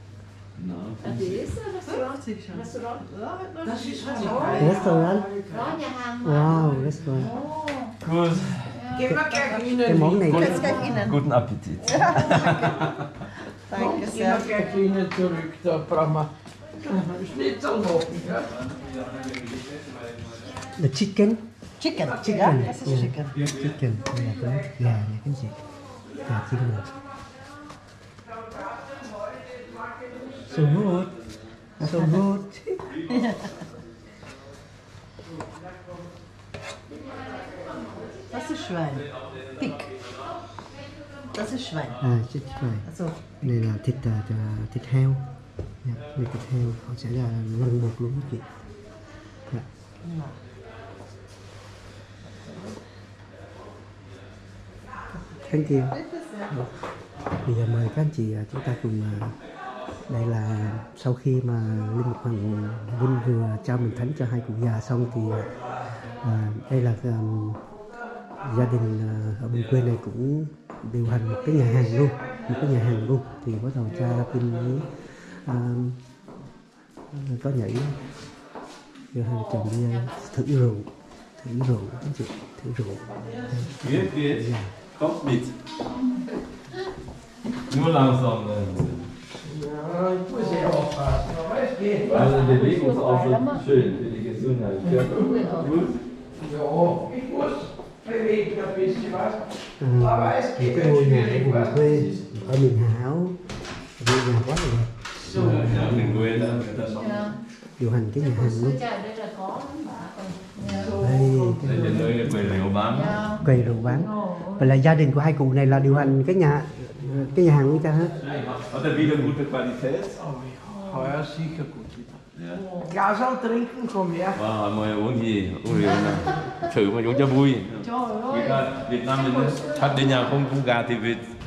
Na, Ja, das ist ein Restaurant. 50 schon. Restaurant. Ja, halt noch Das nicht. ist halt Restaurant. Wow, Restaurant. gut. Gehen wir gleich Cái Ihnen. món này Jetzt gleich Ihnen. Guten Appetit. Danke Gehen wir sehr. gleich Ihnen zurück, da brauchen wir Schnitzel machen. Ja? The chicken. Chicken. Chicken. Ja, das ist Ja. Chicken. Chicken. Đây là cái gà này các anh chị. Gà chiên ngọt. So good. So good. Das ist Schwein. Pig. Das ist Schwein. À, thịt này. Also, Này là thịt à, thịt heo. Dạ, này thịt heo. Họ sẽ là lăn bột luôn chị. Dạ. Thank you. Bây giờ mời các anh chị à, chúng ta cùng à, đây là sau khi mà Linh Mục Hoàng Vinh vừa trao mình thánh cho hai cụ già xong thì à, đây là à, gia đình à, ở bên quê này cũng điều hành một cái nhà hàng luôn một cái nhà hàng luôn thì bắt đầu cha tin mới à, có nhảy giờ hai vợ chồng đi à, thử rượu thử rượu anh chị thử rượu Geht, geht. Kommt mit. Nur langsam. Also Bewegungsaufwand schön für die Gesundheit. Ja, gut. Ja, ich muss bewegen ein bisschen was. Aber es geht ở schwierig was. ở miền Hảo ngôi nhà quá là đẹp So, Ja, mình quên đó. điều hành cái nhà hàng luôn đây là là quầy rượu bán vậy là gia đình của hai cụ này là điều hành cái nhà cái nhà hàng luôn cha hết Hat er wieder gute Qualität? oh, ja, heuer sicher gut wieder. Ja. Glas auch trinken, komm her. Wow, mọi uống gì? Uống rượu nào. Thử mà uống cho vui. Việt Nam mình khách đến nhà không uống gà thì vịt.